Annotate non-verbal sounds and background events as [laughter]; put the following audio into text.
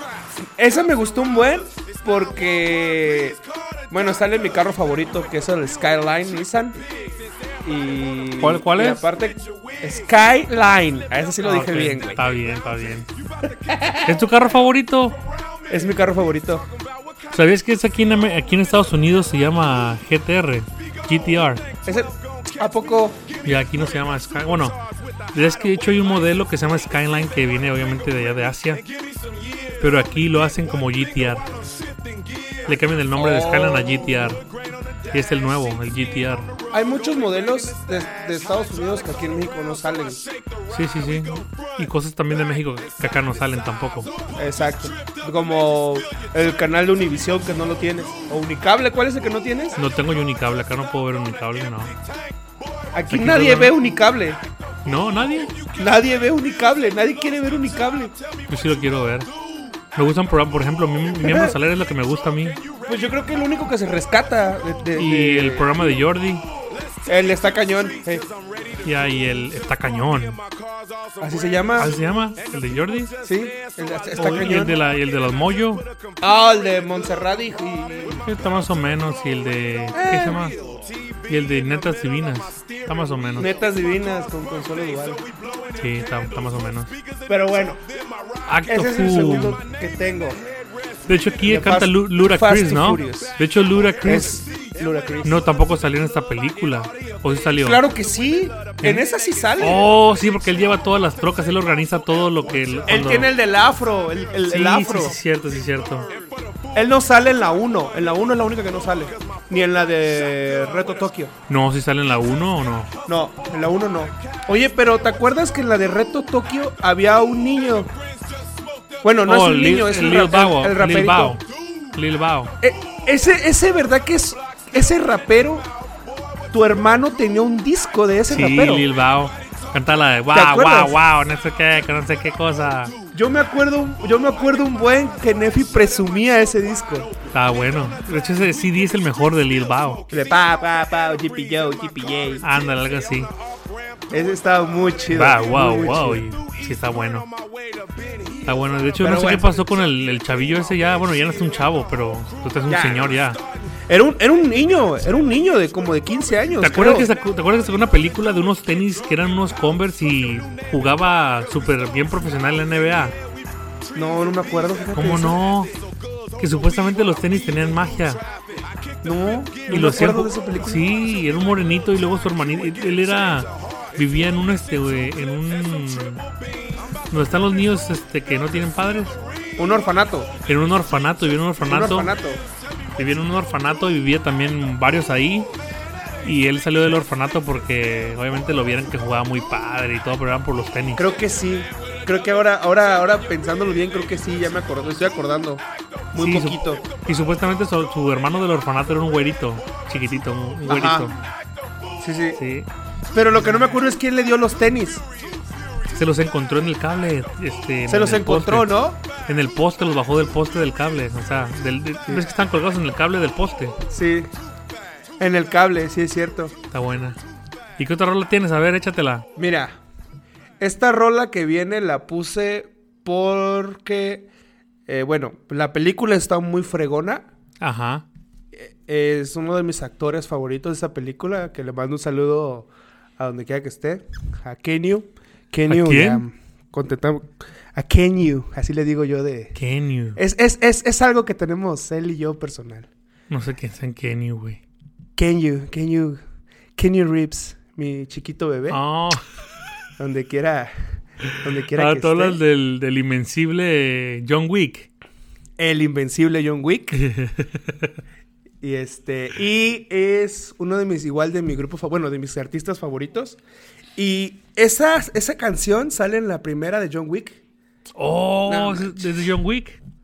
Esa me gustó un buen porque, bueno, sale mi carro favorito, que es el Skyline Nissan. Y, ¿Cuál- cuál y es? aparte, Skyline. A ese sí lo Ah, dije ok, bien, güey. Está bien, está bien. [laughs] ¿Es tu carro favorito? Es mi carro favorito. ¿Sabías que es aquí en, Am- aquí en Estados Unidos se llama GTR? GTR. Es el- ¿A poco? Y aquí no se llama Skyline. Bueno, es que de hecho hay un modelo que se llama Skyline que viene obviamente de allá de Asia. Pero aquí lo hacen como GTR. Le cambian el nombre de Skyline a GTR. Y es el nuevo, el GTR. Hay muchos modelos de, de Estados Unidos que aquí en México no salen. Sí, sí, sí. Y cosas también de México que acá no salen tampoco. Exacto. Como el canal de Univision que no lo tienes. O Unicable, ¿cuál es el que no tienes? No tengo yo unicable, acá no puedo ver unicable, no. Aquí Aquí nadie no lo- ve Unicable. No, nadie. Nadie ve Unicable. Nadie quiere ver Unicable. Yo sí lo quiero ver. Me gustan, por, por ejemplo, Miem- Miembros Saler es lo que me gusta a mí. Pues yo creo que el único que se rescata de, de- Y de- el programa de Jordi. él está cañón. eh. Ya, y el está cañón. Así se llama. ¿Así se llama? ¿El de Jordi? Sí, el- está O- y el de, cañón. la, y el de los Moyo, Ah, el de Montserrat y, y- está más o menos. Y el de. ¿Qué se llama? Y el de Netas Divinas, está más o menos. Netas Divinas con Consuelo Duval. Sí, está, está más o menos. Pero bueno, Acto ese es el Fu. segundo que tengo. De hecho, aquí De canta Fast- Lu- Lura Fast Chris, and ¿no? Furious. De hecho, Lura Chris Es Lura Chris. no tampoco salió en esta película. ¿O sí salió? Claro que sí. En esa sí sale. Oh, sí, porque él lleva todas las trocas, él organiza todo lo que. Él, Él cuando- tiene el del afro, el, el- el Sí, afro. Sí, sí, cierto, sí, cierto. Él no sale en la 1. En la 1 es la única que no sale. Ni en la de Reto Tokio. No, si sale en la 1 o no. No, en la 1 no. Oye, pero ¿te acuerdas que en la de Reto Tokio había un niño? Bueno, no Oh, es un Lil- niño, es el, Lil rap- Bao, el- el Lil raperito. Bao. Lil Bao. Eh, ese, ese, ¿verdad que es ese rapero? Tu hermano tenía un disco de ese Sí, rapero. Lil Bao. Canta la de ¿Te wow, wow, acuerdas? wow, no sé qué, que no sé qué cosa. Yo me acuerdo, yo me acuerdo un buen que Nefi presumía ese disco. Está bueno. De hecho, ese CD es el mejor de Lil Bao. De pa, pa, pa, jippy yo, jippy yay. Ándale, algo así. Ese estaba muy chido. Wow, muy, wow, muy wow. chido. y- Sí, está bueno. Está bueno. De hecho, Pero no sé bueno. qué pasó con el, el chavillo ese ya. Bueno, ya no es un chavo, pero tú estás un Ya. señor ya. Era un, era un niño, era un niño de como de 15 años. ¿Te acuerdas, que Pues creo. sacó, ¿Te acuerdas que sacó una película de unos tenis que eran unos Converse y jugaba súper bien profesional en la NBA? No, no me acuerdo. fíjate. ¿Cómo no? Que supuestamente los tenis tenían magia. No, Y no me los hacían acuerdo de ju- esa película. Sí, era un morenito y luego su hermanito. Él, él era. Vivía en un este, güey, en un. Donde están los niños este, que no tienen padres. Un orfanato. En un orfanato, vivía en un Un orfanato. orfanato. Vivía en un orfanato y vivía también varios ahí. Y él salió del orfanato porque obviamente lo vieron que jugaba muy padre y todo, pero eran por los tenis. Creo que sí. Creo que ahora, ahora, ahora pensándolo bien, creo que sí, ya me acordé, estoy acordando. Muy Sí, su- poquito. Y supuestamente su, su hermano del orfanato era un güerito, chiquitito, un, un güerito. Sí, sí, Sí. Pero lo que no me acuerdo es quién le dio los tenis. Se los encontró en el cable. Este, Se en los el encontró, poste. ¿no? En el poste, los bajó del poste del cable. O sea, del, de- ves que están colgados en el cable del poste. Sí. En el cable, sí, es cierto. Está buena. ¿Y qué otra rola tienes? A ver, échatela. Mira, esta rola que viene la puse porque Eh, bueno, la película está muy fregona. Ajá. Eh, es uno de mis actores favoritos de esa película, que le mando un saludo a donde quiera que esté, a Kenyu. Kenyu, ¿A quién? ya, contenta- a Kenyu, así le digo yo de... Kenyu. Es, es, es, es algo que tenemos él y yo personal. No sé quién es en Kenyu, güey. Kenyu, Kenyu, Kenyu Rips, mi chiquito bebé, Ah, donde quiera, donde quiera ah, que tú esté. hablas del, del invencible John Wick. El invencible John [laughs] Wick. y este. Y es uno de mis, igual de mi grupo, fa- bueno, de mis artistas favoritos. Y esa, esa canción sale en la primera de John Wick. Oh, No ¿es- ¿es de John Wick?